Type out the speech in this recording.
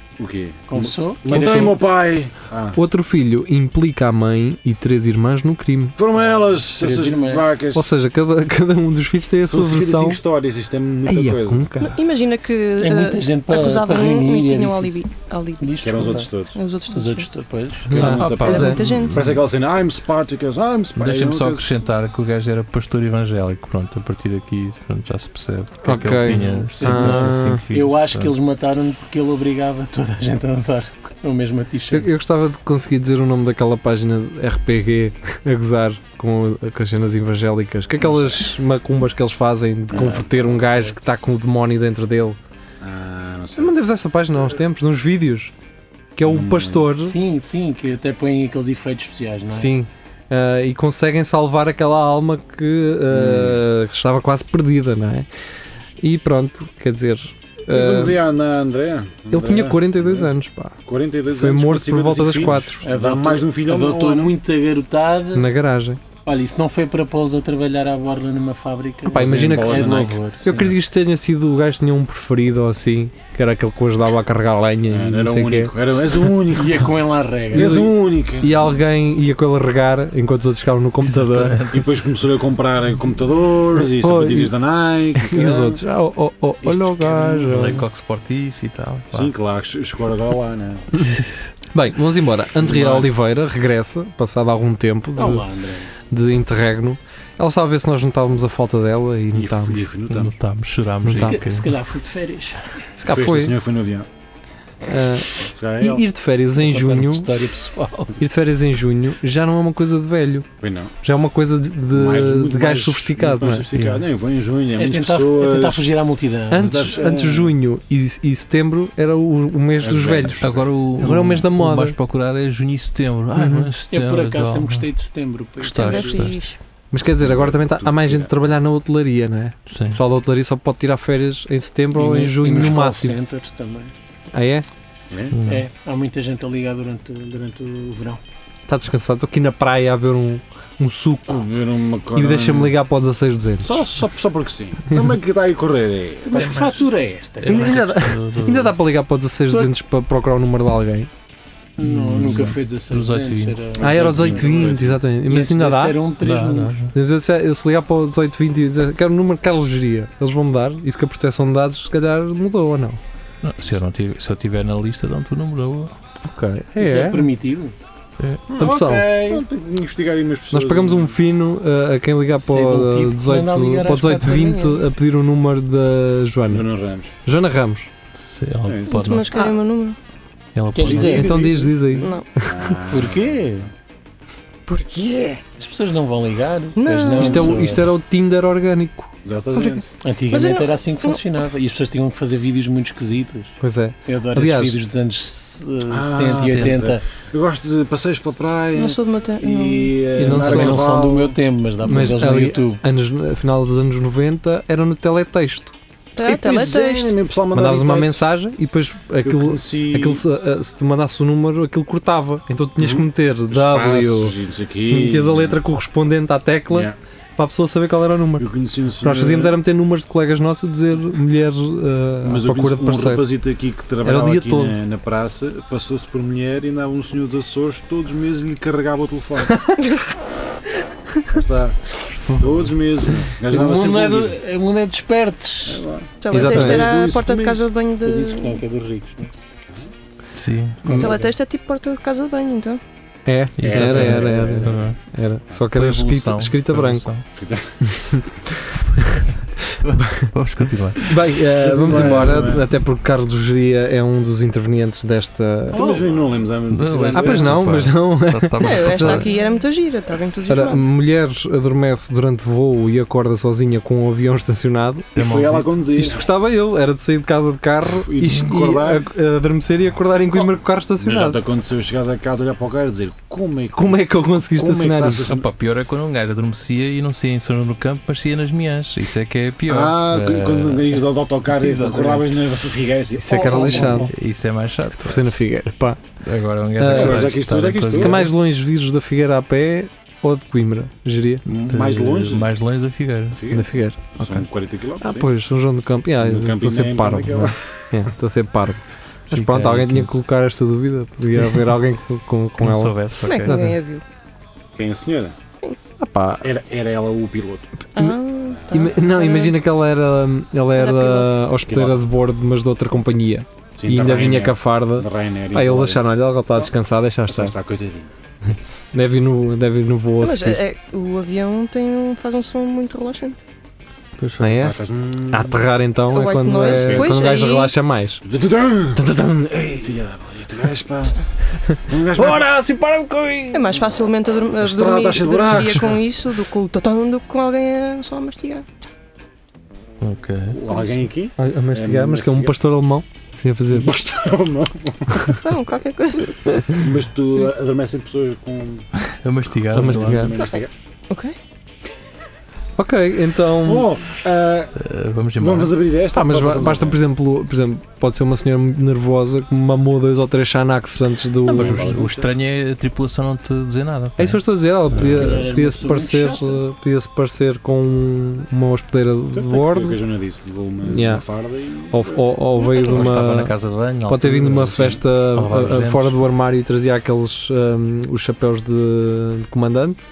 O quê? Confessou? Não tem meu pai! Ah, Outro filho implica a mãe e três irmãs no crime. foram elas, Três essas irmãs. vacas. Ou seja, cada, cada um dos filhos tem a São sua 55 versão. histórias, isto é muita Ai, é coisa. com cara. Imagina que Tem É muita eh, gente para, acusavam para um reunir, e é tinham difícil. alibi. alibi. Diz, Que eram os desculpa. outros todos. Os outros todos. Os outros, depois. Era Ah, muita pá, Era coisa. é. muita gente. Parece aquela cena, I'm Spartacus, I'm Spartacus. Deixa-me só Nunca- acrescentar que o gajo era pastor evangélico. Pronto, a partir daqui pronto, já se percebe. Porque é que Ok. ele tinha 55 Ah. filhos. Eu acho que pronto. eles mataram porque ele obrigava toda a gente a andar com a mesma Eu, t-shirt. eu gostava de conseguir dizer o nome daquela página de RPG a gozar com, com as cenas evangélicas. Que aquelas macumbas que eles fazem de Ah, converter um não gajo sei. que está com o demónio dentro dele. Ah, não sei. Mandei-vos essa página há uns tempos, nos vídeos. Que é o Hum, pastor. Sim, sim, que até põem aqueles efeitos especiais, não é? Sim. Ah, e conseguem salvar aquela alma que, ah, Hum. que estava quase perdida, não é? E pronto, quer dizer. ah, Vamos aí à Ana um André. ele tinha 42 anos, pá. 42 Foi Hum. anos. morto com por volta 55 das filhos. 4 Dá mais de um filho ao- ao Adotou ano. muita garotada. na garagem. Olha, isso não foi para pô-los a trabalhar à borla numa fábrica. Ah, pá, imagina Sim, que é se- de louvor. Eu acredito que isto tenha sido o gajo que tinha um preferido ou assim, que era aquele que o ajudava a carregar lenha e não Era o sei o quê. único. Era, és o único. Ia é com ele à regra. és o único. E alguém ia com ele a regar enquanto os outros ficavam no computador. E depois começou a comprar computadores e Oh, sapatilhas e- da Nike. E os outros, ah, oh, oh, oh, olha é o um gajo. Lecoque Sportif e tal. pá. Sim, claro, chegou agora lá, né? Bem, vamos embora. Andrea Oliveira regressa, passado algum tempo de, Olá, Então André. de interregno. Ela estava a ver se nós notávamos a falta dela e notámos. E foi no Notámos, tanto. chorámos. Não e- tá. Que- Se calhar foi de férias. Se cá Foi este foi. senhor foi no avião. Ah, Se calhar é e ele. ir de férias em Contar uma junho, História pessoal. ir de férias em junho já não é uma coisa de velho, Foi não. já é uma coisa de, de- Mais- de muito gajo mais- sofisticado, muito não mais é? sofisticado. Não, eu vou em junho, é É muitas tentar, é tentar pessoas. fugir à multidão. Antes, Mas, antes eh, junho e, e setembro era o, o mês É dos velho. velhos. Agora o, Agora é o mês da moda. O mais procurado é junho e setembro. Ah, Uhum. mas setembro. Eu por e acaso tal. sempre gostei de setembro. pois. Gostaste, É Gostaste. fixe. Mas quer dizer, agora também tá- há mais gente a trabalhar na hotelaria, não é? O Sim. pessoal da hotelaria só pode tirar férias em setembro ou E em no- junho e nos no call máximo. centers também. Ah, é? É? Não. É, há muita gente a ligar durante, durante o verão. Está Tá descansado, estou aqui na praia a beber um, um suco Vou ver uma e corona- deixa-me ligar para o 16200. Só, só, só porque sim. Também que está aí a correr. Então, Mas que fatura é esta? É Ainda- mais ainda a dá- questão do- do- Ainda dá para ligar para o 16200 para procurar o número de alguém? Não, Hum, nunca não. foi 16 anos. Dezoito e Era... Ah, era o 1820, 1820, exatamente. Mas Antes ainda desse dá. Era um três Dá, dá, números. dá. Deve ser- Eu se ligar para o 1820 e dizer quero o número de Carlos Geria, eles vão me dar. Isso que a proteção de dados se calhar mudou ou não? Não, se, eu não tiver, se eu tiver na lista, então dão-te o número. Ok. Isso É, é permitido. Então, pessoal, Não, tenho que investigar aí umas pessoas. Nós pagamos um fino uh, a quem ligar para Sei de um o tipo uh, que 18, manda ligar para o às quatro da 1820 manhã. a pedir o número da Joana. Bruno Ramos. Joana Ramos. Se ela É isso. pode Os não. meus querem o meu número? Ela Quer pode dizer- não. Então diz, diz aí. Não. Porquê? Porquê? As pessoas não vão ligar. Pois Não. Isto, é o- isto era o Tinder orgânico. Ah, Já tá estás a ver. Mas eu Antigamente não- era assim que não- funcionava. E as pessoas tinham que fazer vídeos muito esquisitos. Pois é. Eu adoro Aliás- esses vídeos dos anos se- Ah, 70 e 80. Eu gosto de passeios pela praia. Não sou do meu tempo. não. E, eh, E não andar a sou- Também não são cavalo. do meu tempo, mas dá para Mas vê-los no ali- YouTube. Anos, no final dos anos 90 era no teletexto. Tá, teletexto. E Tipo, o pessoal mandava Mandavas uma texto. mensagem e depois Eu aquilo, conheci aquilo se, uh, se tu mandasses o número, aquilo cortava. Então tu tinhas que Uhum. meter espaços W. e não sei o quê. Metias a letra correspondente à tecla Yeah. para a pessoa saber qual era o número. Eu conheci um O que nós fazíamos senhor- era meter números de colegas nossos e dizer mulher uh, à mas eu procura de conheci um parceiro. rapazito aqui que trabalhava dia aqui todo. na, na praça, passou-se por mulher e andava um senhor dos Açores, todos os meses lhe carregava o telefone. Lá está. Todos os meses. meu. O gajo O andava mundo, sempre é com vida. do, o mundo é de espertos. É lá. Teletexto era a Exatamente. porta de casa de banho Tu dizes de. que não, que é dos ricos. não é? Sim. Teletexto é tipo porta de casa de banho, então. É, era, era, era. era. Foi Era, só que era a escrita, evolução, escrita foi a branco. evolução. Vamos continuar. Bem, eh, Mas vamos bem, embora, bem. até porque Carlos Geria é um dos intervenientes desta. Então, mas não lemos há muito Não, tempo. mas- Ah, pois não, Opa. mas não. Tá- tá- É, esta Sim. aqui era muito gira, estava Era, entusiasmada. mulher adormece durante voo e acorda sozinha com um avião estacionado. E foi ela a conduzir. Isto gostava eu, era de sair de casa de carro E e, de e acordar. a- a- adormecer e acordar em Coimbra com o carro Mas já tá- te estacionado. aconteceu chegares a casa, olhar para o cara e dizer como é que. Como é que eu consegui como é que estacionar estás isto? a- Opa, pior é quando um gajo adormecia e não saía em sono no campo, mas saía nas minhas. Isso é que é pior. Ah, Eh, quando ganhas do autocarro e Exatamente. acordavas na figueira. assim, Isso é que era oh, oh, oh, lixado. oh. Isso é mais chato. Por ser na Figueira, pá. Agora um Ah, gajo agora acaba já de que estou, estar já em que todo estou. Que Eu- lado. mais longe vires da Figueira a pé, ou de Coimbra? Geria? oh. Mais longe? Mais longe da Figueira. Da Figueira. São 40 km. Ah, pois, São João do Campo. Yeah, No Campo estou a e ser nem parvo. naquela. não é? Yeah, Estou a ser parvo. Mas Fica pronto, alguém tinha que 15. colocar esta dúvida. Podia haver alguém com, com, com Como ela. soubesse, Como é ok. que ninguém a viu? Quem é a senhora? Ah, pá. Era, era ela o piloto. Ah, tá. Ima- não, Era- imagina que ela era, ela Era era piloto. hospedeira de bordo, mas de outra companhia. Sim, tá é. e da ainda vinha Ryanair. com a farda. Da Ryanair. Ah, eles Então, acharam, olha, ela está a descansar, deixa estar. Está, está, coitadinho. Deve ir no, deve ir no voo a Ah, Mas seguir. é- é- o avião tem um- faz um som muito relaxante. Ah, é? Faz- faz- hum. A aterrar então O é white quando, noise, é, pois, quando o gajo aí- relaxa mais. Tududum! Tadadam. Ei, filha da puta, este gajo, pá. Um gajo vai- Ah, Horácio, para-me com isso! É mais facilmente a, dur- a estrada dormir, está cheia de buracos. dormiria com isso do que o tatão do que com alguém a só a mastigar. Ok. Alguém aqui? A mastigar, É, mas que é um mastigar. pastor alemão, assim a fazer. Bastão, não. Não, qualquer coisa. Mas tu adormecem pessoas com. A mastigar. A mastigar. com- mastigar. Ok? Ok, então. Bom, ah, Uh, vamos embora. vamos abrir esta. Ah, mas Ou ba- passamos basta, por agora? exemplo, por exemplo, pode ser uma senhora muito nervosa que mamou dois ou três Xanax antes do. Mas o, o estranho é a tripulação não te dizer nada. É isso que eu estou a dizer, ela Ah, Era podia- uma podia-se pessoa parecer, muito chata. eh, podia-se parecer com um- uma hospedeira de Então, foi o que a bordo, Joana disse, levou uma, Yeah. uma farda e. ou, ou- ou veio de Ou estava na uma. casa de banho. na Pode ter altura, vindo de uma assim. festa a lavar os ah, ah, dentes. fora do armário e trazia aqueles ah, os chapéus de, de comandante,